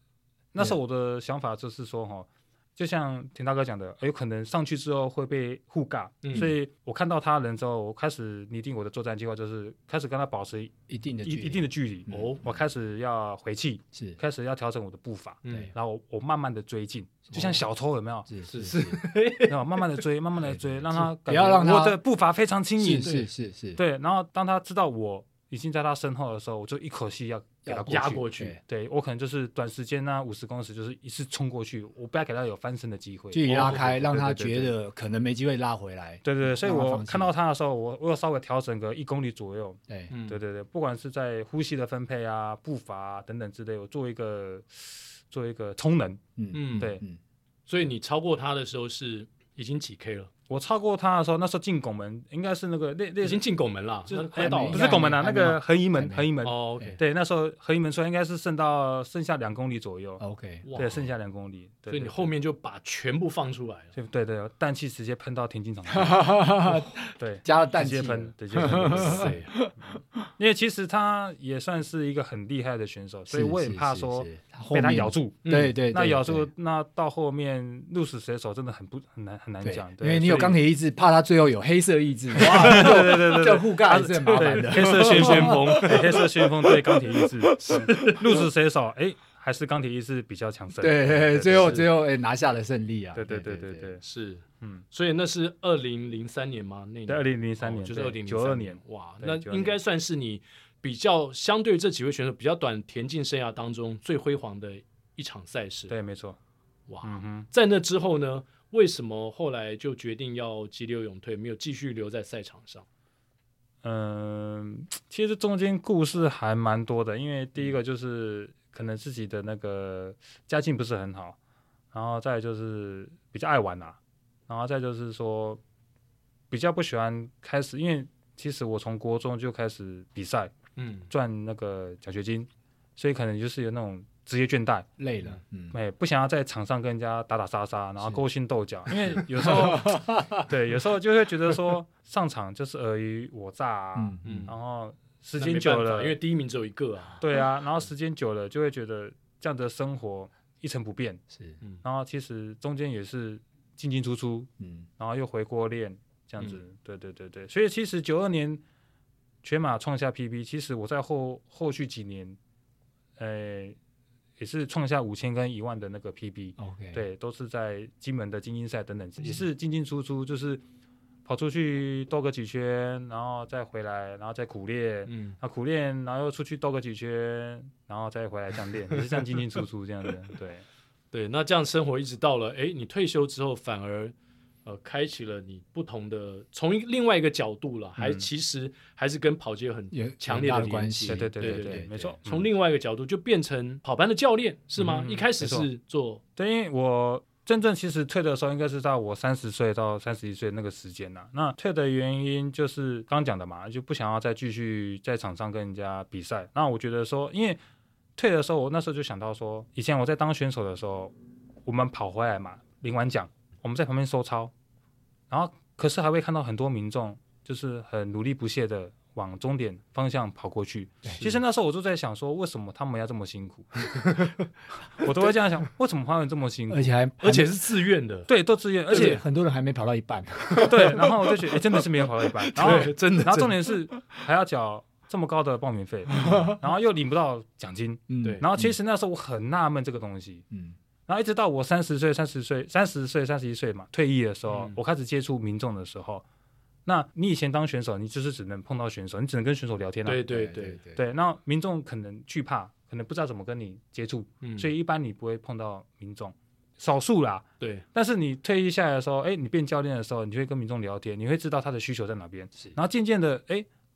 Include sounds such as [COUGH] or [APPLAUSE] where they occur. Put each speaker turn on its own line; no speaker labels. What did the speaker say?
那时候我的想法就是说哈，就像田大哥讲的，哎有可能上去之后会被互尬，
嗯
所以我看到他人之后，我开始拟定我的作战计划，就是开始跟他保持一
一定的距离
一定的距离，
嗯
哦，
我开始要回气，
是
开始要调整我的步伐。
嗯，
然后我我慢慢的追进，
哦
就像小偷
[LAUGHS]
有没有？
是
是
是
然后慢慢的追，慢慢的追，
哎对
让他
不
感
要
觉
让他
我的步伐非常轻盈，
是是是是，
对，然后当他知道我已经在他身后的时候，我就一口气要给他
要
过
压
去
过去，
对我可能就是短时间啊呢，五十公尺就是一次冲过去，我不要给他有翻身的机会。
距离拉开，
哦
让他
对对
觉
对对
得可能没机会拉回来。
对对对，所以
让他
我
放弃
看到他的时候，我我有稍微调整个一公里左右。
对，
嗯
对对对，不管是在呼吸的分配啊、步伐啊等等之类，我做一个做一个充能。
嗯
嗯，
对
嗯，
所以你超过他的时候是已经几 K 了，
我超过他的时候，那时候进拱门应该是那个类类
已
似
经进拱门了，
就
那
是
快到
还
了
没
不是拱门啊，
还
那
没吗
个横移门，
还没
横移门。
哦，OK，
对，那时候横移门出来应该是剩到剩下两公里左右。
OK，
哇
对，剩下两公里。对
所以你
对
后面就把全部放出来
[LAUGHS]
了。
对对对，氮气直接喷到田径场上，
[LAUGHS] [LAUGHS]
对，
加了氮
直
气
接
了
喷，，直接
[LAUGHS]
喷。
塞
因为其实他也算是一个很厉害的选手，所以
是
我也
是
怕
是
说
是后
被它
面
咬，住。
嗯
对对，
那
对
咬
对
住，那到后面鹿死谁手真的很不很难很难
对
讲，
因
对
为你有
所以 [LAUGHS]
钢铁意志，怕他最后有黑色意志，哇，
对对对对
[LAUGHS] 这
对，
互尬还是很麻烦
对
的。
黑色旋旋
[LAUGHS]
风，对黑色旋风对钢铁意志，鹿死谁手，哎，还是钢铁意志比较强盛。
对，嘿嘿最后
是
最后哎拿下了胜利啊！
对对对
对
对对，
是，
嗯，
所以那是二零零三年吗？那年
在二零零三
哦
年，
就是二零
九二年，，
哇，
对
那
92
应该算是你比较相对这几位选手比较短田径生涯当中最辉煌的一场赛事。，
对，没错，
哇，
嗯哼，
在那之后呢，为什么后来就决定要急流勇退，没有继续留在赛场上？
嗯，其实中间故事还蛮多的，因为第一
嗯
个就是可能自己的那个家境不是很好，然后再来就是比较爱玩啦、然后再就是说比较不喜欢开始，因为其实我从国中就开始比赛，
嗯，
赚那个奖学金，所以可能就是有那种职业倦怠，
累了，嗯，
哎，不想要在场上跟人家打打杀杀，然后
是
勾心斗角，因为有
[LAUGHS]
时候，对，有时候就会觉得说上场就是尔虞我诈啊，
嗯
嗯
嗯，
然后时
那
间
没
久
办法
了，
因为第一名只有一个啊。
对啊，然后时间久了就会觉得这样的生活一成不变，
是，
嗯，
然后其实中间也是进进出出，
嗯，
然后又回锅练这样子，
嗯
对对对对，所以其实九二年全马创下 PB，其实我在后后续几年，呃，也是创下五千跟一万的那个 PB，
OK，，
对，都是在金门的精英赛等等，也是进进出出，就是跑出去兜个几圈，然后再回来，然后再苦练。
嗯，
啊，苦练，然后又出去兜个几圈，然后再回来这样练，也是这样进进出出这样子。对，
对，那这样生活一直到了，哎，你退休之后反而。呃，开启了你不同的，从一另外一个角度了，还
嗯
其实还是跟跑界有很
有
强烈
很大
的
的关
联
系
系，
对对对
对
对
对
对，
对
没错。
从
嗯
另外一个角度就变成跑班的教练是吗？
嗯
一开始
没
是
[LAUGHS]
做
对，因为我真正其实退的时候，应该是到我三十岁到三十一岁那个时间啦、那退的原因就是刚讲的嘛，就不想要再继续在场上跟人家比赛。那我觉得说，因为退的时候，我那时候就想到说，以前我在当选手的时候，我们跑回来嘛，领完奖，我们在旁边收操，然后可是还会看到很多民众就是很努力不懈的往终点方向跑过去。其实那时候我就在想说，为什么他们要这么辛苦？ [LAUGHS] 我都会这样想，为什么他们这么辛苦？
而且还
而且是自愿
[LAUGHS]
的，
对，都自愿，而
而且
且
很多人还没跑到一半， [LAUGHS]
对，然后我就觉得、哎诶真的是没有跑到一半，然后
对，真的
然后重点是还要缴这么高的报名费，
[LAUGHS]
然后又领不到奖金，
嗯，
对
然后其实那时候我很纳闷这个东西，
嗯，
然后一直到我三十岁、三十岁、三十岁、三十一岁嘛退役的时候
嗯，
我开始接触民众的时候，那你以前当选手，你就是只能碰到选手，你只能跟选手聊天啊，
对
对
对对，
对，
对，那民众可能惧怕，可能不知道怎么跟你接触，
嗯，
所以一般你不会碰到民众，少数啦，
对
但是你退役下来的时候，哎，你变教练的时候，你就会跟民众聊天，你会知道他的需求在哪边
是。
然后渐渐的，哎，